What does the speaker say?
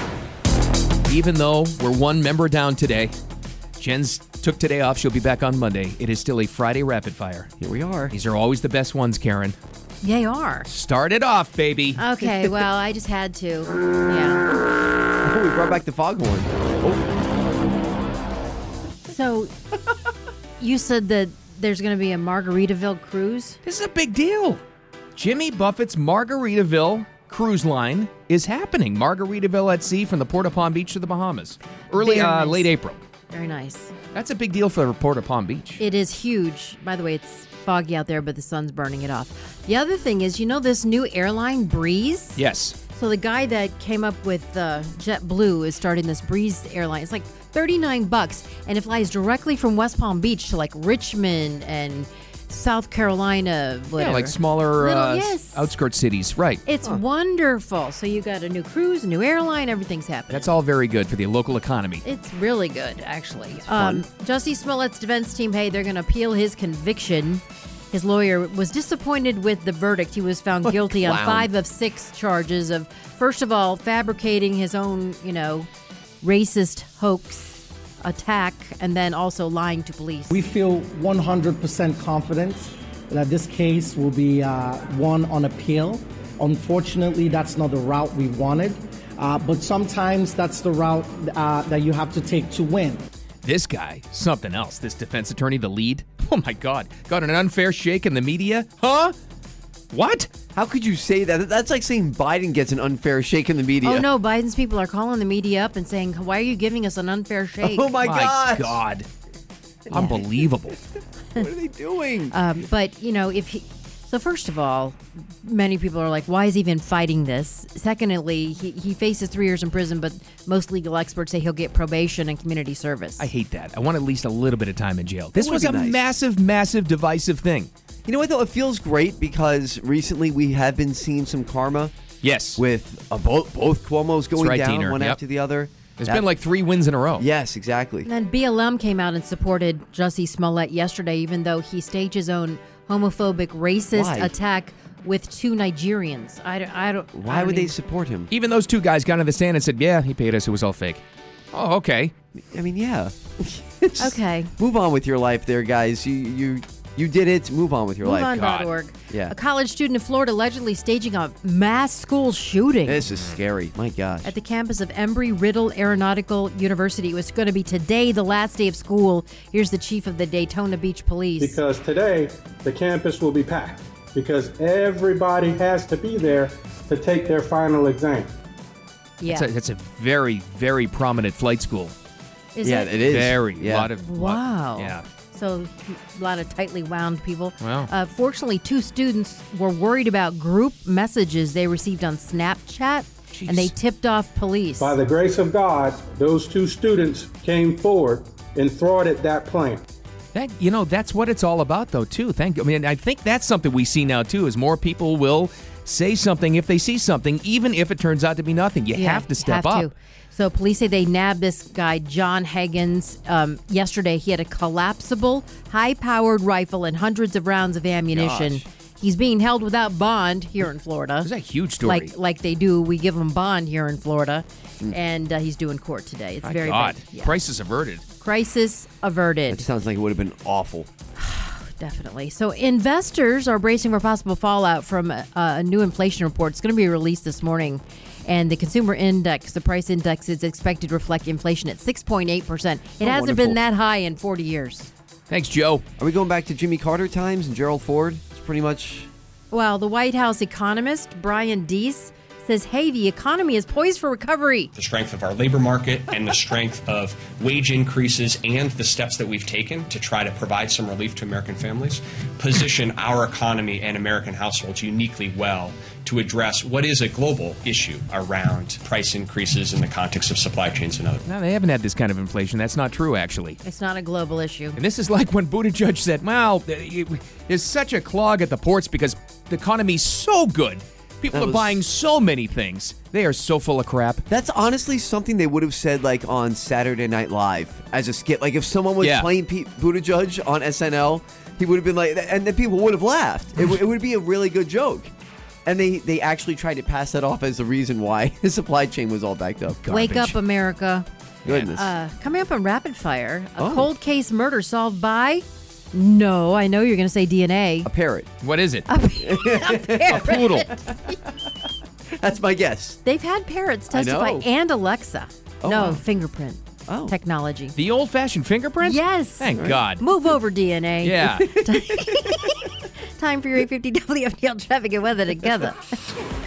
Even though we're one member down today, Jen's took today off. She'll be back on Monday. It is still a Friday rapid fire. Here we are. These are always the best ones, Karen. They are. Start it off, baby. Okay, well, I just had to. Yeah. Oh, we brought back the foghorn. So you said that there's going to be a Margaritaville cruise? This is a big deal. Jimmy Buffett's Margaritaville cruise line is happening. Margaritaville at sea from the Port of Palm Beach to the Bahamas. Early, Very uh, nice. late April. Very nice. That's a big deal for the Port of Palm Beach. It is huge. By the way, it's foggy out there, but the sun's burning it off. The other thing is, you know this new airline, Breeze? yes. So the guy that came up with uh, JetBlue is starting this Breeze airline. It's like 39 bucks, and it flies directly from West Palm Beach to like Richmond and South Carolina. Whatever. Yeah, like smaller Little- uh, yes. outskirt cities. Right. It's wonderful. So you got a new cruise, a new airline, everything's happening. That's all very good for the local economy. It's really good, actually. Um, Jussie Smollett's defense team, hey, they're going to appeal his conviction. His lawyer was disappointed with the verdict. He was found guilty on clown. five of six charges of, first of all, fabricating his own, you know, racist hoax attack, and then also lying to police. We feel 100% confident that this case will be uh, won on appeal. Unfortunately, that's not the route we wanted, uh, but sometimes that's the route uh, that you have to take to win. This guy, something else. This defense attorney, the lead. Oh my God. Got an unfair shake in the media? Huh? What? How could you say that? That's like saying Biden gets an unfair shake in the media. Oh no, Biden's people are calling the media up and saying, "Why are you giving us an unfair shake?" Oh my, My God. Unbelievable. What are they doing? Um, but you know, if he, so, first of all, many people are like, "Why is he even fighting this?" Secondly, he, he faces three years in prison, but most legal experts say he'll get probation and community service. I hate that. I want at least a little bit of time in jail. This would was be a nice. massive, massive divisive thing. you know what though? It feels great because recently we have been seeing some karma. Yes. With a bo- both Cuomo's going right, down Diener. one Yep. after the other. There's That- been like three wins in a row. Yes, exactly. and then BLM came out and supported Jussie Smollett yesterday, even though he staged his own homophobic, racist Why? attack with two Nigerians. I don't. I don't I Why don't would they even- support him? Even those two guys got on the stand and said, yeah, he paid us. It was all fake. Oh, okay. I mean, yeah. Just Okay. Move on with your life, there, guys. You you you did it. Move on with your life. God. MoveOn.org. Oh Yeah. A college student in Florida allegedly staging a mass school shooting. This is scary. My gosh. at the campus of Embry Riddle Aeronautical University. It was going to be today, the last day of school. Here's the chief of the Daytona Beach Police. because today the campus will be packed because everybody has to be there to take their final exam. yeah, That's, a, that's a very, very prominent flight school. Is yeah, it? it is. Very. Yeah. lot of. lot- Wow. yeah. So a lot of tightly wound people. Wow. Uh, fortunately, two students were worried about group messages they received on Snapchat, and they Jeez. tipped off police. By the grace of God, those two students came forward and thwarted that plan. That you know, that's what it's all about, though. Too. Thank. I mean, I think that's something we see now too. Is more people will say something if they see something, even if it turns out to be nothing. You Yeah, have to you step have up. to. So police say they nabbed this guy, John Higgins, um, yesterday. He had a collapsible, high-powered rifle and hundreds of rounds of ammunition. Gosh. He's being held without bond here in Florida. This is a huge story. Hmm. Like like they do, we give him bond here in Florida, and uh, he's doing court today. It's My very God, big. Yeah. crisis averted. crisis That averted. sounds like it would have been awful. Definitely. So investors are bracing for possible fallout from a, a new inflation report. It's going to be released this morning. And the consumer index, the price index, is expected to reflect inflation at 6.8%. It hasn't Oh, wonderful. been that high in 40 years. Thanks, Joe. Are we going back to Jimmy Carter times and Gerald Ford? It's pretty much. Well, the White House economist, Brian Deese, says, hey, the economy is poised for recovery. the strength of our labor market and the strength of wage increases and the steps that we've taken to try to provide some relief to American families position our economy and American households uniquely well to address what is a global issue around price increases in the context of supply chains and other. No, they haven't had this kind of inflation. That's not true, actually. It's not a global issue. And this is like when Buttigieg said, "Well, th- it- there's such a clog at the ports because the economy's so good People That are was- buying so many things. They are so full of crap. That's honestly something they would have said like on Saturday Night Live as a skit. Like if someone was Yeah. playing Pete Buttigieg on SNL, he would have been like, and then people would have laughed. It, w- it would be a really good joke. And they they actually tried to pass that off as the reason why his supply chain was all backed up. Wake up, America. Goodness. Uh, coming up on Rapid Fire, a Oh. cold case murder solved by. No, I know you're going to say DNA. a parrot. What is it? Parrot. Poodle. That's my guess. They've had parrots I testify know. and Alexa. Oh, no, wow. fingerprint Oh. technology. The old fashioned fingerprint? Yes. Thank God. Move over, DNA. Yeah. Time for your 850 WFDL traffic and weather together.